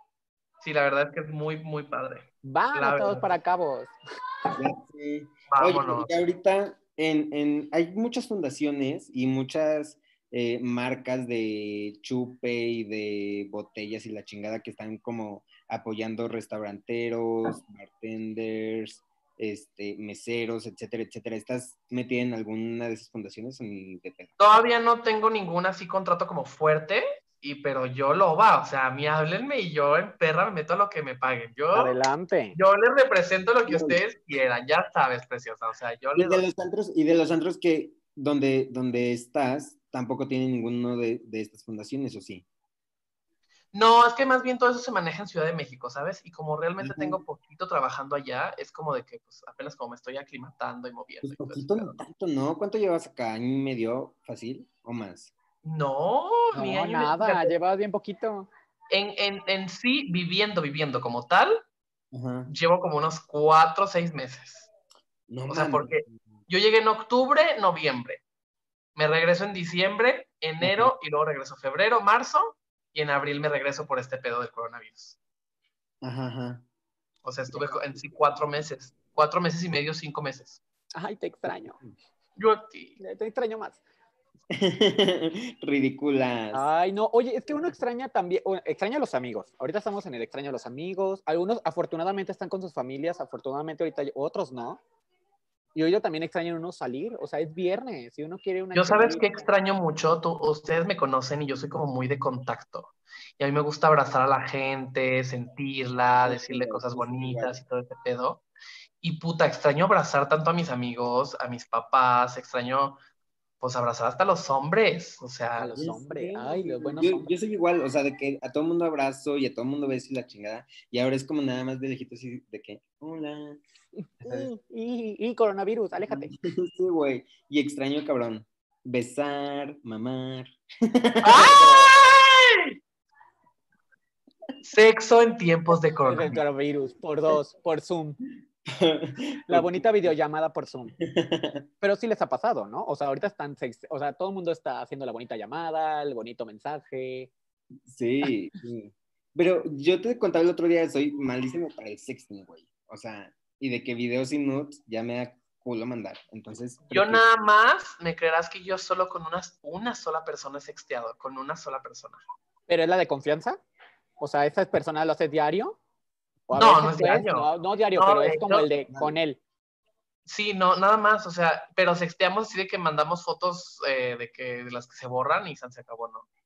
Sí, la verdad es que es muy, muy padre. Van La a todos verdad. para cabos. Ya sé. Vámonos. Oye, y ahorita en, en- hay muchas fundaciones y muchas eh, marcas de chupe y de botellas y la chingada que están como apoyando restauranteros, bartenders, este, meseros, etcétera, etcétera. ¿Estás metida en alguna de esas fundaciones o ni de pedo? Todavía no tengo ningún así contrato como fuerte, y pero yo lo va, o sea, a mí háblenme y yo en perra me meto a lo que me paguen. Yo, Adelante. yo les represento lo que ustedes quieran, ya sabes, preciosa, o sea, yo Y les de doy. los antros, y de los antros que donde, donde estás, tampoco tiene ninguno de, de estas fundaciones, ¿o sí? No, es que más bien todo eso se maneja en Ciudad de México, ¿sabes? Y como realmente Ujú. tengo poquito trabajando allá, es como de que pues apenas como me estoy aclimatando y moviendo. Pues y todo ese poquito, pedo. no tanto, ¿no? ¿Cuánto llevas acá? ¿Año y medio fácil o más? No, ni No, año ni- nada, llevabas bien poquito. En, en, en sí, viviendo, viviendo como tal, Ajá. llevo como unos cuatro o seis meses. No, O sea, mames. porque- Yo llegué en octubre, noviembre. Me regreso en diciembre, enero y luego regreso febrero, marzo y en abril me regreso por este pedo del coronavirus. Ajá, ajá. O sea, estuve co- en sí cuatro meses, cuatro meses y medio, cinco meses. Ay, te extraño. Mm. Yo a ti. Te extraño más. Ridículas. Ay, no, oye, es que uno extraña también, o- extraña a los amigos. Ahorita estamos en el extraño a los amigos. Algunos afortunadamente están con sus familias, afortunadamente ahorita ya- otros no. Y hoy yo también extraño uno salir, o sea, es viernes, si uno quiere una... Yo sabes que chelita. extraño mucho, tú- ustedes me conocen y yo soy como muy de contacto. Y a mí me gusta abrazar a la gente, sentirla, Sí, decirle sí, cosas sí, sí, bonitas y todo ese pedo. Y puta, extraño abrazar tanto a mis amigos, a mis papás, extraño pues abrazar hasta a los hombres, o sea, A los Ya hombres, sé. ay, los buenos Yo, hombres. yo soy igual, o sea, de que a todo mundo abrazo y a todo mundo beso y la chingada. Y ahora es como nada más de lejitos y de que, hola. ¿sabes? Y, y- y coronavirus, Mm. aléjate. Sí, güey. Y extraño, cabrón. Besar, mamar. ¡Ay! Sexo en tiempos de Es el coronavirus. coronavirus, por dos, por Zoom. La bonita videollamada por Zoom. Pero sí les ha pasado, ¿no? O sea, ahorita están, sex- o sea, todo el mundo está haciendo la bonita llamada, el bonito mensaje. Sí, sí. Pero yo te contaba el otro día, soy malísimo para el sexting, güey. O sea, y de que videos y nudes ya me da culo mandar. Entonces, Yo prefiero- nada más, me creerás que yo solo con una, una sola persona he sexteado, con una sola persona. ¿Pero es la de confianza? O sea, ¿esta persona lo hace diario? ¿O a No, veces no es diario. No, no diario, No, pero de es como hecho- el de con él. Sí, no, nada más, o sea, pero sexteamos así de que mandamos fotos eh, de que de las que se borran y san se acabó, ¿no?